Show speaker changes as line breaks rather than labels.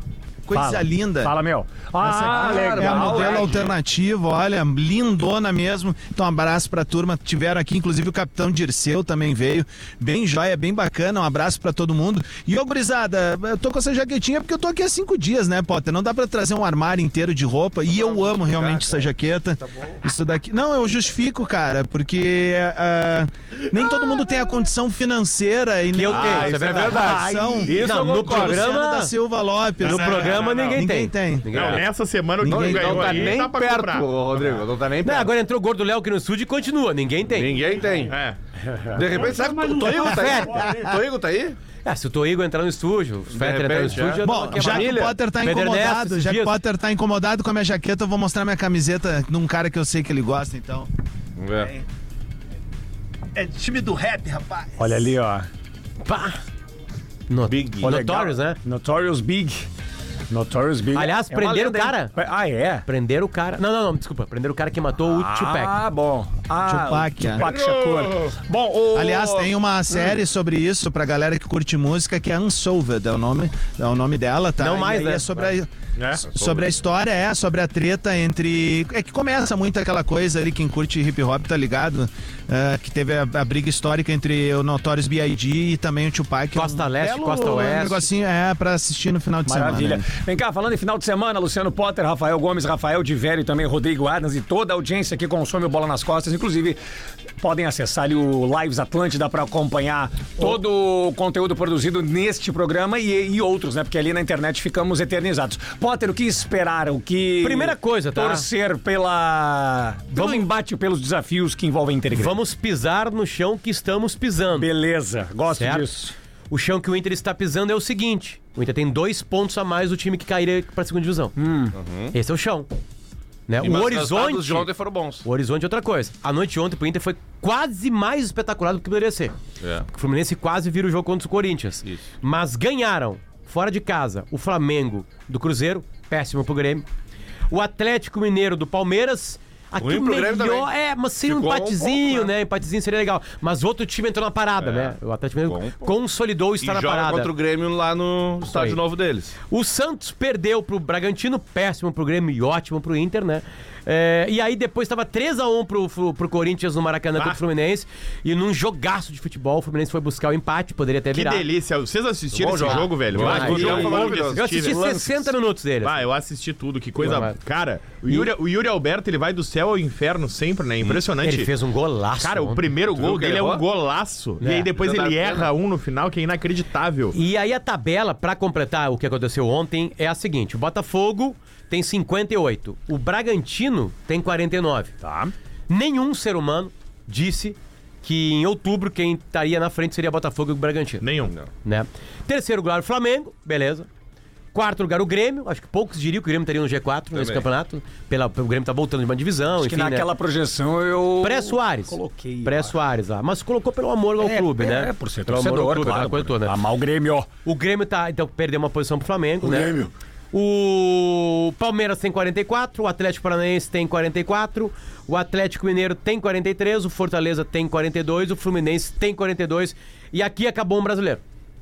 Coisa
Fala.
linda.
Fala, meu. Ah, legal.
É um modelo
hein?
alternativo, olha, lindona mesmo. Então, um abraço pra turma. Tiveram aqui, inclusive, o capitão Dirceu também veio. Bem joia, bem bacana. Um abraço pra todo mundo. E, ô, gurizada, eu tô com essa jaquetinha porque eu tô aqui há cinco dias, né, Potter? Não dá pra trazer um armário inteiro de roupa. E eu amo realmente essa jaqueta. Isso daqui. Não, eu justifico, cara, porque ah, nem todo mundo tem a condição financeira e nem
eu tenho, isso é verdade.
Ação.
Isso eu
no
concordo.
programa da Silva Lopes.
No
né?
programa ninguém,
Ninguém tem.
Ninguém
Não,
tem.
nessa semana o
Não,
Guilherme
não
ganhou
tá
aí,
nem
dá pra
perto,
comprar.
ô, Rodrigo. Não tá nem
Não,
perto.
agora entrou o gordo Léo aqui no estúdio e continua, ninguém tem.
Ninguém tem.
É.
De repente, sabe que o Toigo tá aí? O Toigo tá aí?
Ah, se o Toigo entrar no estúdio, o Fetter entrar no
repente,
estúdio,
é.
eu dou uma
Bom, já que
quebradinha.
o Potter tá
Pedernesta,
incomodado,
esses
já que o
dias.
Potter tá incomodado com a minha jaqueta, eu vou mostrar minha camiseta num cara que eu sei que ele gosta, então.
É.
É time do rap, rapaz.
Olha ali, ó.
Pá! No, Big. Notorious, né?
Notorious Big. Notorious Big.
Aliás,
É uma
prenderam o
lenda,
cara.
hein? Ah, é?
Prenderam o cara. Não, não, não, desculpa. Prenderam o cara que matou o Tupac.
Ah, bom. Ah,
Tupac, é.
Tupac Shakur. Bom, o...
Aliás, tem uma série sobre isso pra galera que curte música, que é Unsolved, é o nome, é o nome dela, tá?
Não
E
mais,
aí
né?
É sobre a,
É,
so- sobre a história, é, sobre a treta entre. É que começa muito aquela coisa ali, quem curte hip hop tá ligado, é, que teve a, a briga histórica entre o Notorious B.I.G. e também o Tupac.
Costa Leste,
belo
Costa Oeste.
negocinho, é, pra assistir no final de
Maravilha.
semana. né?
Vem cá, falando em final de semana, Luciano Potter, Rafael Gomes, Rafael de Vério e também Rodrigo Adams e toda a audiência que consome o Bola nas Costas. Inclusive, podem acessar ali o Lives Atlântida para acompanhar todo o conteúdo produzido neste programa e, e outros, né? Porque ali na internet ficamos eternizados. Potter, o que esperar? O que.
Primeira coisa, tá?
Torcer pela. Pelo
Vamos-
embate pelos desafios que envolvem Inter e Grêmio.
Vamos pisar no chão que estamos pisando.
Beleza, gosto
Certo.
disso.
O chão que o Inter está pisando é o seguinte: o Inter tem dois pontos a mais do time que cairia para a segunda divisão. Esse é o chão. Né?
E
O
mas
horizonte.
Os de ontem foram bons.
O horizonte é outra coisa. A noite de ontem pro Inter foi quase mais espetacular do que poderia ser.
É.
O Fluminense quase vira o jogo contra o Corinthians.
Isso.
Mas ganharam, fora de casa, o Flamengo do Cruzeiro, péssimo pro Grêmio. O Atlético Mineiro do Palmeiras Aqui
Ruim
o
pro Grêmio
melhor
também.
é, mas seria um
Ficou um
empatezinho,
ponto, né? É,
né? Empatezinho seria legal. Mas outro time entrou na parada, né? O Atlético Mineiro
Ficou um ponto.
consolidou
E
estar
joga
tá na parada.
contra o Grêmio lá no estádio
aí.
novo deles.
O Santos perdeu pro Bragantino, péssimo pro Grêmio e ótimo pro Inter, né? É, e aí depois tava 3x1 pro, pro, pro Corinthians no
Ah.
Maracanã contra o Fluminense. E num jogaço de futebol, o Fluminense foi buscar o empate, poderia até
Que
virar.
delícia. Vocês assistiram
Bom
esse
jogo.
jogo, velho?
Bom
Ah,
jogo.
que
Bom
jogo
jogo.
maravilhoso.
Eu
Eu assisti
Tive lances.
60 minutos dele.
Ah, eu assisti tudo, que coisa.
Maravilha.
Cara, o Yuri, o Yuri Alberto ele vai do céu ao inferno sempre, né? Impressionante.
Ele fez um golaço.
Cara, o
ontem.
primeiro
viu
gol
que
dele
ele
é um
errou?
golaço. E
É.
aí depois
Já tá
ele
vendo.
erra um no final que é inacreditável.
E aí a tabela, pra completar o que aconteceu ontem, é a seguinte: o Botafogo tem 58, o Bragantino tem 49.
Tá.
Nenhum ser humano disse que em outubro quem estaria na frente seria Botafogo e o Bragantino.
Nenhum.
né? Terceiro lugar, o Flamengo, beleza. Quarto lugar, o Grêmio. Acho que poucos diriam que o Grêmio estaria no G4 nesse campeonato. Pela, pelo Grêmio tá voltando de uma divisão,
Acho que
enfim, né?
naquela projeção eu.
Pré Soares.
Coloquei.
Pré
ó.
Soares lá. Mas colocou pelo amor ao
É,
clube,
é,
né?
É, por ser
pelo amor
torcedor,
ao clube, né?
claro.
aquela coisa toda.
Amar o Grêmio, ó.
O Grêmio tá, então, perdeu uma posição pro Flamengo, né? Grêmio. O Palmeiras tem 44, o Atlético Paranaense tem 44, o Atlético Mineiro tem 43, o Fortaleza tem 42, o Fluminense tem 42 e aqui acabou um brasileiro.